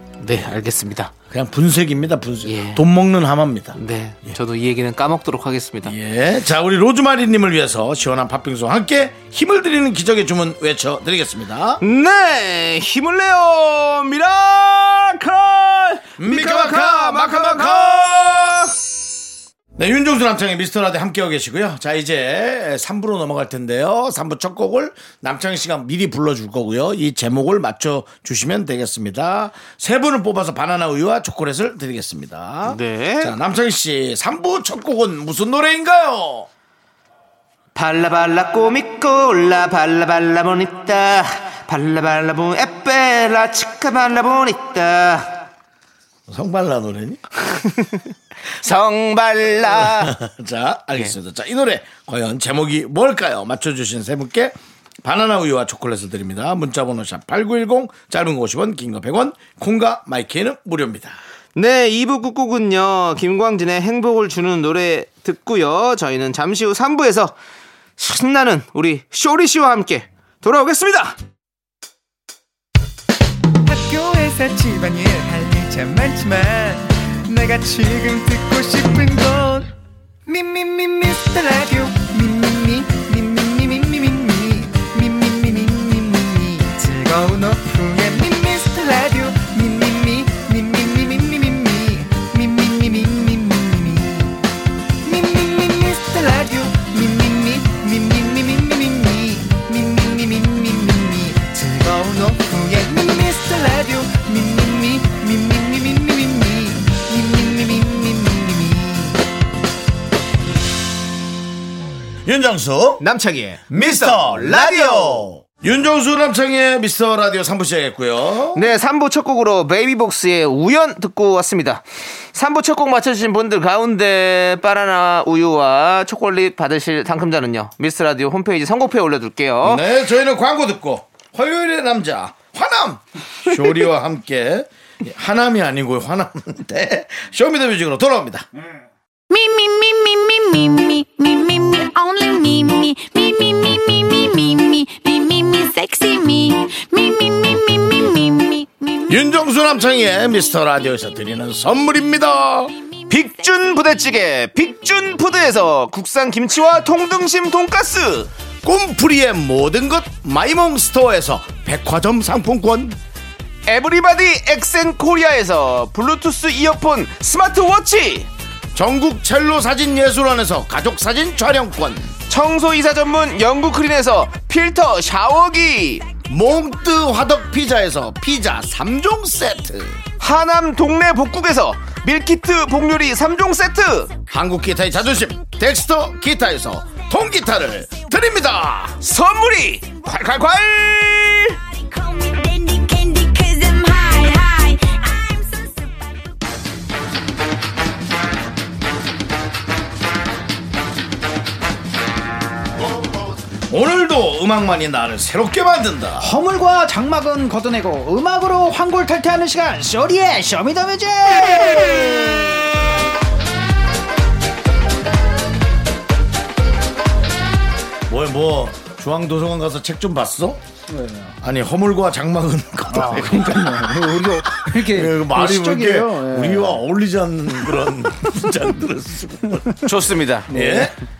네, 알겠습니다. 그냥 분쇄기입니다, 분쇄. 예. 돈 먹는 하마입니다. 네. 저도 이 얘기는 까먹도록 하겠습니다. 예. 자, 우리 로즈마리님을 위해서 시원한 팥빙수와 함께 힘을 드리는 기적의 주문 외쳐드리겠습니다. 네! 힘을 내요! 미라클! 미카마카, 마카마카! 네, 윤종수 남창의 미스터라디 함께하고 계시고요. 자, 이제 3부로 넘어갈 텐데요. 3부 첫 곡을 남창희 씨가 미리 불러줄 거고요. 이 제목을 맞춰주시면 되겠습니다. 세 분을 뽑아서 바나나 우유와 초콜릿을 드리겠습니다. 네. 자, 남창희 씨, 3부 첫 곡은 무슨 노래인가요? 발라발라 꼬미꼬라 발라발라 보니따 발라발라 보니 에빼라 치카발라 보니따 성발라 노래니? 성발라 자, 알겠습니다. 자, 이 노래 과연 제목이 뭘까요? 맞춰주신 세 분께 바나나 우유와 초콜릿을 드립니다. 문자번호 샵 8910, 짧은 거 50원, 긴 거 100원, 콩과 마이크는 무료입니다. 네 2부 꾹꾹은요 김광진의 행복을 주는 노래 듣고요 저희는 잠시 후 3부에서 신나는 우리 쇼리씨와 함께 돌아오겠습니다 학교에서 집안일 할 일 참 많지만 내가 지금 듣고 싶은 건 미미미 미스터 라디오 미미미 미미미 미미미 미미미 미미미 즐거운 오후에 미스터 라디오 미미미 미미미 미미미 미미미 미미미 미미미 미스터 라디오 미미미 미미미 미미미 미미미 미미미 즐거운 예, 오후에 미스터 라디오 미미미 미미미 미미미 미미미 미미미 윤정수, 남창희의 미스터 라디오! 윤정수 남창의 미스터 라디오 3부 시작했고요. 네, 3부 첫 곡으로 베이비복스의 우연 듣고 왔습니다. 3부 첫 곡 맞춰주신 분들 가운데 바나나 우유와 초콜릿 받으실 당첨자는요. 미스라디오 홈페이지 선곡표에 올려둘게요. 네, 저희는 광고 듣고 화요일의 남자 화남 쇼리와 함께 하남이 아니고 화남인데 쇼미더뮤직으로 돌아옵니다. Me me me me me me me me me me only me me me me me me me me me me me me sexy me me me me me me me me me me 윤정수 남창의 미스터 라디오에서 드리는 선물입니다. 빅준 부대찌개, 빅준 푸드에서 국산 김치와 통등심 돈가스, 꿈풀이의 모든 것 마이몽스토어에서 백화점 상품권 에브리바디 엑센 코리아에서 블루투스 이어폰 스마트워치, 전국 첼로 사진 예술원에서 가족 사진 촬영권 청소이사 전문 영국 크린에서 필터 샤워기, 몽뜨 화덕 피자에서 피자 3종 세트 하남 동네 복국에서 밀키트 복요리 3종 세트 한국 기타의 자존심 덱스터 기타에서 통기타를 드립니다 선물이 콸콸콸 Call me Dandy Candy cause I'm high, high. I'm so super duper. 오늘도 음악만이 나를 새롭게 만든다 허물과 장막은 걷어내고 음악으로 환골탈태하는 시간 쇼리의 쇼미더뮤직 뭐야 뭐 중앙도서관 가서 책 좀 봤어? 아니 허물과 장막은 걷어 아, 우리가 이렇게 예, 말이 왜 이렇게 시적이에요. 예. 우리와 어울리지 않는 그런 문장들을 쓰고 좋습니다 예?